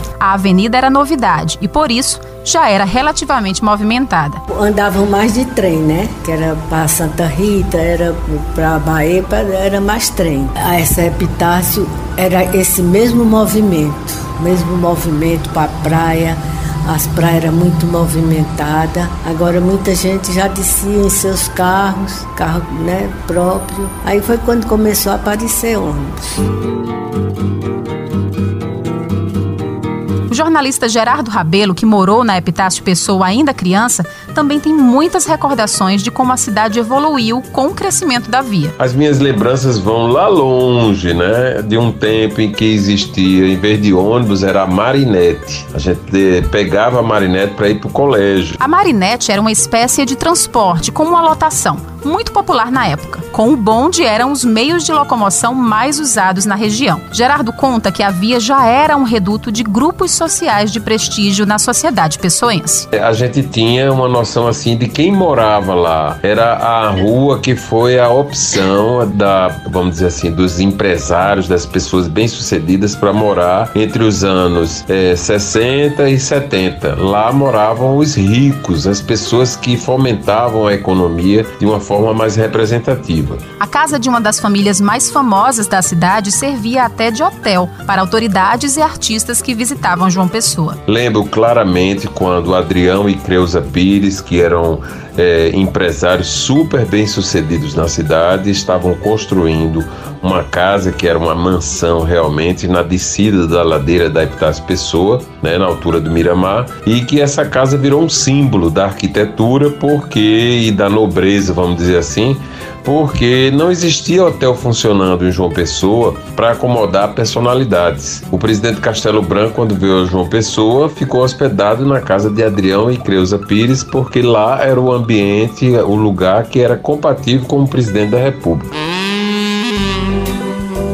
A avenida era novidade e, por isso, já era relativamente movimentada. Andavam mais de trem, né? Que era para Santa Rita, era para Bahia, era mais trem. A essa Epitácio era esse mesmo movimento, mesmo movimento para a praia, as praias eram muito movimentadas. Agora muita gente já descia em seus carros, carro né, próprio. Aí foi quando começou a aparecer ônibus. O jornalista Gerardo Rabelo, que morou na Epitácio Pessoa ainda criança, também tem muitas recordações de como a cidade evoluiu com o crescimento da via. As minhas lembranças vão lá longe, né? De um tempo em que existia, em vez de ônibus, era a marinete. A gente eh, pegava a marinete para ir para o colégio. A marinete era uma espécie de transporte com uma lotação muito popular na época. Com o bonde eram os meios de locomoção mais usados na região. Gerardo conta que a via já era um reduto de grupos sociais de prestígio na sociedade pessoense. A gente tinha uma noção assim de quem morava lá. Era a rua que foi a opção da, vamos dizer assim, dos empresários, das pessoas bem-sucedidas para morar entre os anos é, 60 e 70. Lá moravam os ricos, as pessoas que fomentavam a economia de uma forma mais representativa. A casa de uma das famílias mais famosas da cidade servia até de hotel para autoridades e artistas que visitavam João Pessoa. Lembro claramente quando Adrião e Creuza Pires, que eram é, empresários super bem-sucedidos na cidade, estavam construindo uma casa que era uma mansão realmente na descida da ladeira da Epitácio Pessoa, né, na altura do Miramar, e que essa casa virou um símbolo da arquitetura porque e da nobreza, vamos dizer assim, porque não existia hotel funcionando em João Pessoa para acomodar personalidades. O presidente Castelo Branco, quando veio a João Pessoa, ficou hospedado na casa de Adrião e Creuza Pires, porque lá era o ambiente, o lugar que era compatível com o presidente da República.